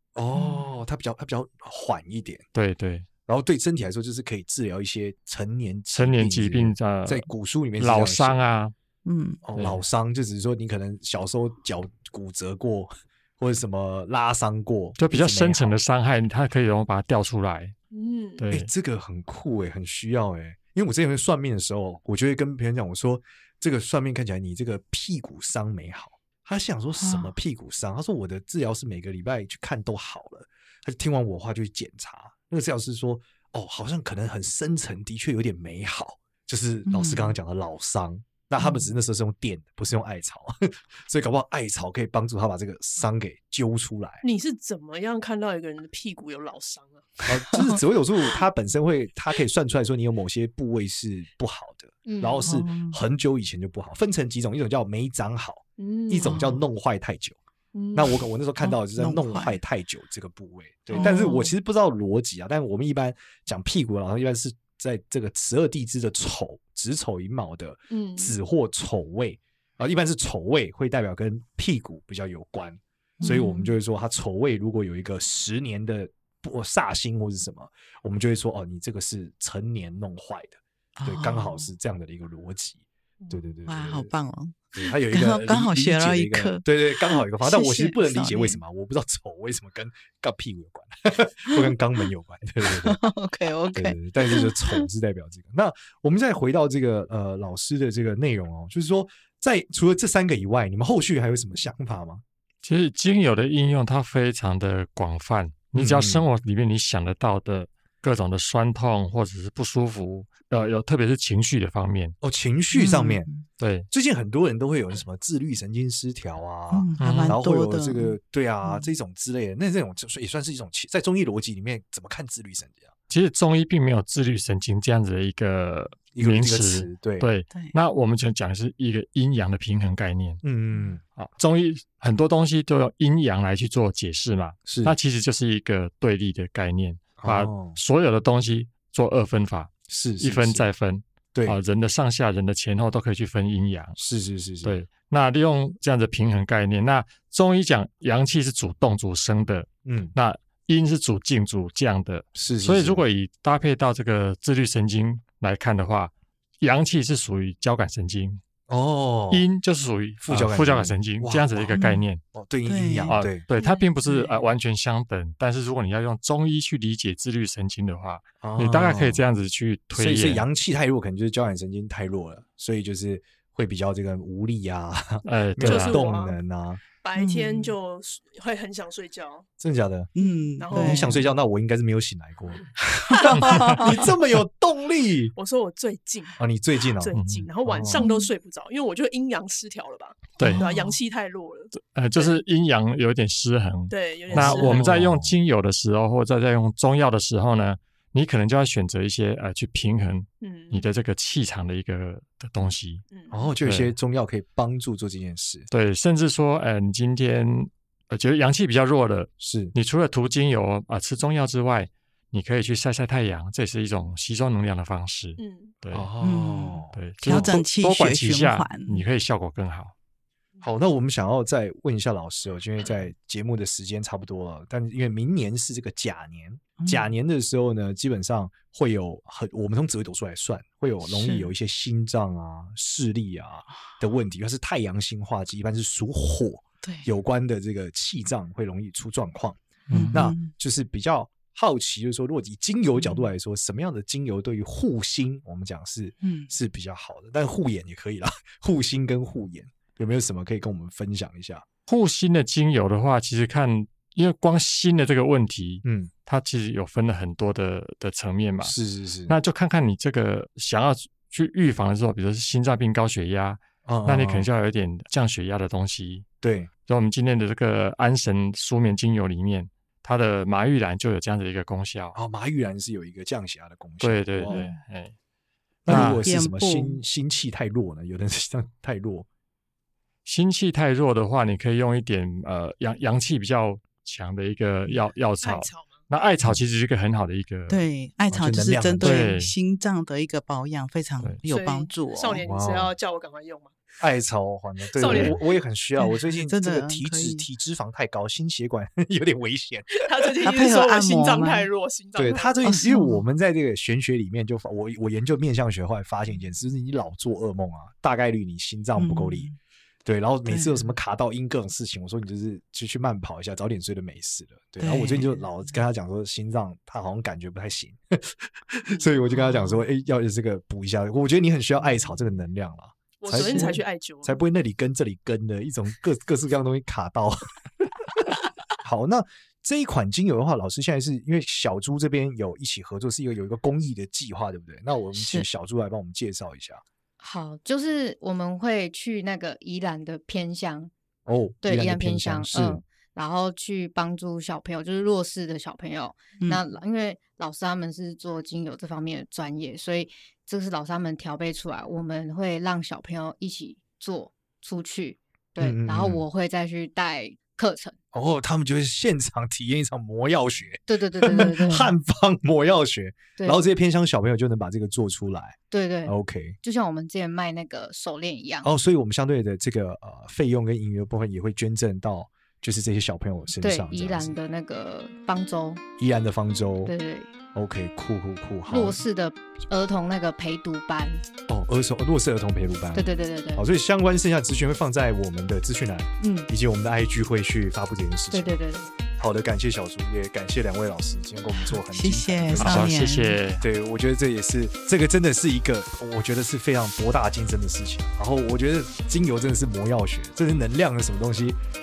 哦，它比较它比较缓一点，对对，然后对身体来说就是可以治疗一些成年成年疾病之类啊，的在古书里面是这样老写伤啊，嗯，哦，对老伤就只是说你可能小时候脚骨折过，或者什么拉伤过，就比较一直没深层的好。伤害，它可以然后把它调出来。嗯，对哎、，这个很酷哎、很需要哎、因为我之前在算命的时候，我就会跟别人讲，我说这个算命看起来你这个屁股伤没好。他想说什么啊屁股伤？他说我的治疗师每个礼拜去看都好了，他就听完我话就去检查。那个治疗师说，哦，好像可能很深层，的确有点没好，就是老师刚刚讲的老伤。那他们只是那时候是用电的，不是用艾草， 所以搞不好艾草可以帮助他把这个伤给揪出来。你是怎么样看到一个人的屁股有老伤啊？啊，就是 紫微斗数，它本身会，它可以算出来说你有某些部位是不好的，嗯然后是哦很久以前就不好，分成几种，一种叫没长好，嗯一种叫弄坏太久。嗯那我我那时候看到的就是在哦弄弄坏坏太久这个部位，对，但是我哦其实不知道逻辑啊，但我们一般讲屁股，然后一般是在这个十二地支的丑，子丑寅卯的嗯子或丑位，啊，一般是丑位会代表跟屁股比较有关，所以我嗯们就会说，它丑位如果有一个十年的不煞星或是什么，我们就会说，哦，你这个是成年弄坏的，对，刚好哦是这样的一个逻辑。对对对，对哇，好！棒哦！对对它有一刚个好刚理好理学解到的一一个课对对，刚好有一个方法。但 谢我其实谢不能理少解为什年么，我不知道丑为什么跟跟屁股有关， 或跟肛门有关。对对对， OK 对 OK，对，对但是就是丑是代表这个。那我们再回到这个呃老师的这个内容哦，就是说，在除了这三个以外，你们后续还有什么想法吗？其实精油的应用它非常的广泛，你嗯只要生活里面你想得到的各种的酸痛或者是不舒服，呃，有特别是情绪的方面，哦，情绪上面，嗯对最近很多人都会有什么自律神经失调啊，嗯，还嗯蛮然后会多有的。这个对啊、嗯这种之类的，那这种就是也算是一种情在中医逻辑里面怎么看自律神经啊？其实中医并没有自律神经这样子的一个一个名一个词词，，对，对对。那我们就讲的是一个阴阳的平衡概念嗯，啊，中医很多东西都用阴阳来去做解释嘛，是那其实就是一个对立的概念，把哦所有的东西做二分法，是一分是再分，对啊，人的上下、人的前后都可以去分阴阳。是是是是，对，那利用这样的平衡概念，那中医讲阳气是主动主生的，嗯，那阴是主静主降的，是是所以是如果以搭配到这个自律神经来看的话，阳气是属于交感神经，哦阴就是属于副交感呃副交感神神经经哇这样子的一个概念。哦对应对阴阳啊，对对，它并不是对呃完全相等，但是如果你要用中医去理解自律神经的话，你哦大概可以这样子去所推以，所以演。阳气太弱，可能就是交感神经太弱了，所以就是会比较这个无力啊， 呃，没 对有就是啊，动能啊，白天嗯就睡会很想睡觉，真的假的？嗯，然后对你想睡觉，那我应该是没有醒来过。你这么有动力我说我最近啊！你最近哦，最近，嗯然后晚上都睡不着，因为我就阴阳失调了吧，对对，哦吧？阳气太弱了，呃，就是阴阳有点失衡。对，有点那失我们衡在用哦精油的时候，或者在用中药的时候呢，你可能就要选择一些呃去平衡嗯你哦的这个气场的一个的东西。嗯然哦后就有一对些中药可以帮助做这件事，对，甚至说，呃，你今天呃觉得阳气比较弱了，是你除了涂精油啊、吃中药之外，你可以去晒晒太阳，这也是一种吸收能量的方式。嗯对，哦。对，就是调多整气多管血齐循下环你可以效果更好。好，那我们想要再问一下老师哦，因为在节目的时间差不多了，但因为明年是这个甲年，嗯甲年的时候呢，基本上会有很，我们从紫微斗数来算，会有容易是有一些心脏啊、视力啊的问题，它是太阳星化忌，一般是属火对，有关的这个气脏会容易出状况。嗯那就是比较好奇，就是说，如果以精油角度来说，什么样的精油对于护心，我们讲是嗯是比较好的，但护眼也可以啦，护心跟护眼有没有什么可以跟我们分享一下？护心的精油的话，其实看，因为光心的这个问题，嗯，它其实有分了很多的的层面嘛。是是是，那就看看你这个想要去预防的时候，比如说是心脏病、高血压，嗯那你嗯可能嗯就要有一点降血压的东西。对所以我们今天的这个安神舒眠精油里面，它的麻玉兰就有这样的一个功效。哦，马玉兰是有一个降血压的功效，对对哇哦对，哎，那那如果是什么遍布心心气太弱呢？有的人心脏太 弱，心气太弱的话，你可以用一点呃阳阳气比较强的一个药药太草。吵嘛，那艾草其实是一个很好的一个对，艾就草就能是量针很强对对心脏的一个保养非常对有所以帮助哦。少年，你哇哦是要叫我赶快用吗？ 艾草环的，对少年我我也很需要。我最近这 真的个体可脂以体脂肪太高，心血管 有点危险。他最近他一配直合说我按心摩脏吗太弱，心脏对太他弱最哦近，因为是吗我们在这个玄学里面就发我我研究面相学，后来发现一件事，就是你老做噩梦啊，大概率你心脏不够力。嗯对，然后每次有对什么卡到音各种事情，我说你就是就去慢跑一下，早点睡就没事了。对，然后我最近就对老跟他讲说，心脏他好像感觉不太行， 所以我就跟他讲说，哎，要这个补一下。我觉得你很需要艾草这个能量啦，我才昨天才是去艾灸，啊才不会那里跟这里跟的一种各各式各样的东西卡到。 好，那这一款精油的话，老师现在是因为小猪这边有一起合作，是一个有一个公益的计划，对不对？那我们是请小猪来帮我们介绍一下。好，就是我们会去那个宜兰的偏乡，哦，对，宜宜兰兰偏偏乡，是嗯，然后去帮助小朋友，就是弱势的小朋友。嗯那老因为老师他们是做精油这方面的专业，所以这是老师他们调配出来，我们会让小朋友一起做出去，对，嗯嗯然后嗯我会再去带课程，哦，他们就会现场体验一场魔药学。对对对对对 对，汉方魔药学，对，然后这些偏乡小朋友就能把这个做出来。对对， OK，就像我们之前卖那个手链一样，哦，所以我们相对的这个呃费用跟盈余的部分也会捐赠到就是这些小朋友身对上，。宜这样子兰的那个邦州，宜兰的方舟，对对， OK，酷酷酷，好弱势的儿童那个陪读班，哦，儿童弱势儿童陪读班。对对对对对好，，所以相关剩下资讯会放在我们的资讯栏，嗯，以及我们的 IG 会去发布这件事情。对对对对。好的，感谢小叔，也感谢两位老师今天跟我们做很谢精彩的谢分享好，少谢年谢。对，我觉得这也是这个真的是一个，我觉得是非常博大精深的事情。然后我觉得精油真的是魔药学，这是能量的什么东西。